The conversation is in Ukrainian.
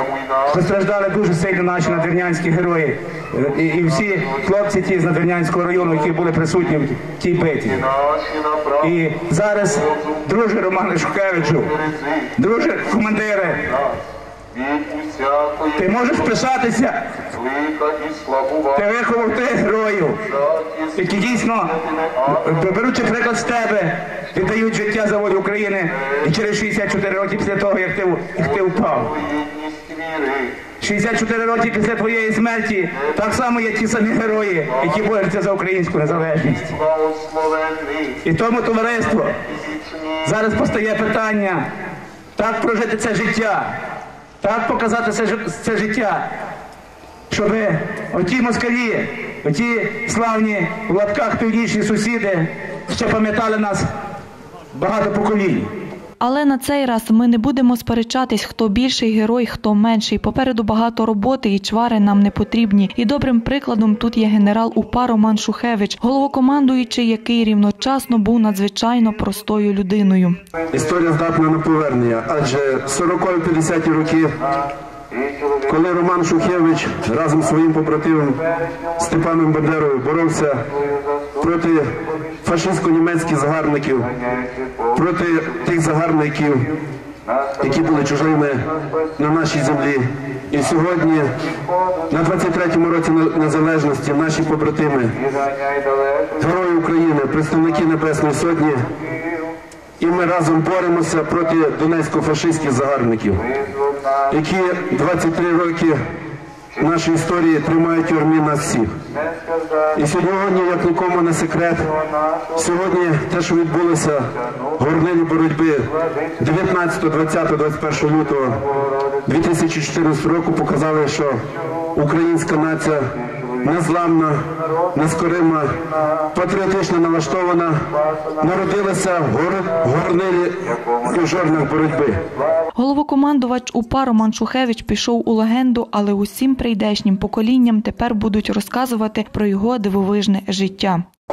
постраждали дуже сильно наші надвірнянські герої. І, і всі хлопці ті з Надвірнянського району, які були присутні в тій битві. І зараз, друже Романе Шухевичу, друже командире, ти можеш пишатися, славувати, ти героїв, які дійсно, беручи приклад з тебе, віддають життя за волю України і через 64 роки після того, як ти, як ти впав. 64 роки після твоєї смерті так само є ті самі герої, які борються за українську незалежність. І тому товариство зараз постає питання, так прожити це життя, так показати це, це життя, щоб оті москалі, оті славні в лапках північні сусіди ще пам'ятали нас багато поколінь. Але на цей раз ми не будемо сперечатись, хто більший герой, хто менший. Попереду багато роботи і чвари нам не потрібні. І добрим прикладом тут є генерал УПА Роман Шухевич, головокомандуючий, який рівночасно був надзвичайно простою людиною. Історія здатна на повернення, адже 40-50 роки, коли Роман Шухевич разом з своїм побратимом Степаном Бандерою боровся проти фашистсько-німецьких загарбників, проти тих загарбників, які були чужими на нашій землі. І сьогодні, на 23-му році незалежності, наші побратими, герої України, представники Небесної Сотні, і ми разом боремося проти донецько-фашистських загарбників, які 23 роки нашої історії тримають тюрмі нас всіх. І сьогодні, як нікому не секрет, сьогодні те, що відбулося в горнилі боротьби 19, 20, 21 лютого 2014 року, показали, що українська нація незламна, нескорима, патріотично налаштована, народилася в гор- горнилі і боротьби. Головокомандувач УПА Роман Шухевич пішов у легенду, але усім прийдешнім поколінням тепер будуть розказувати про його дивовижне життя.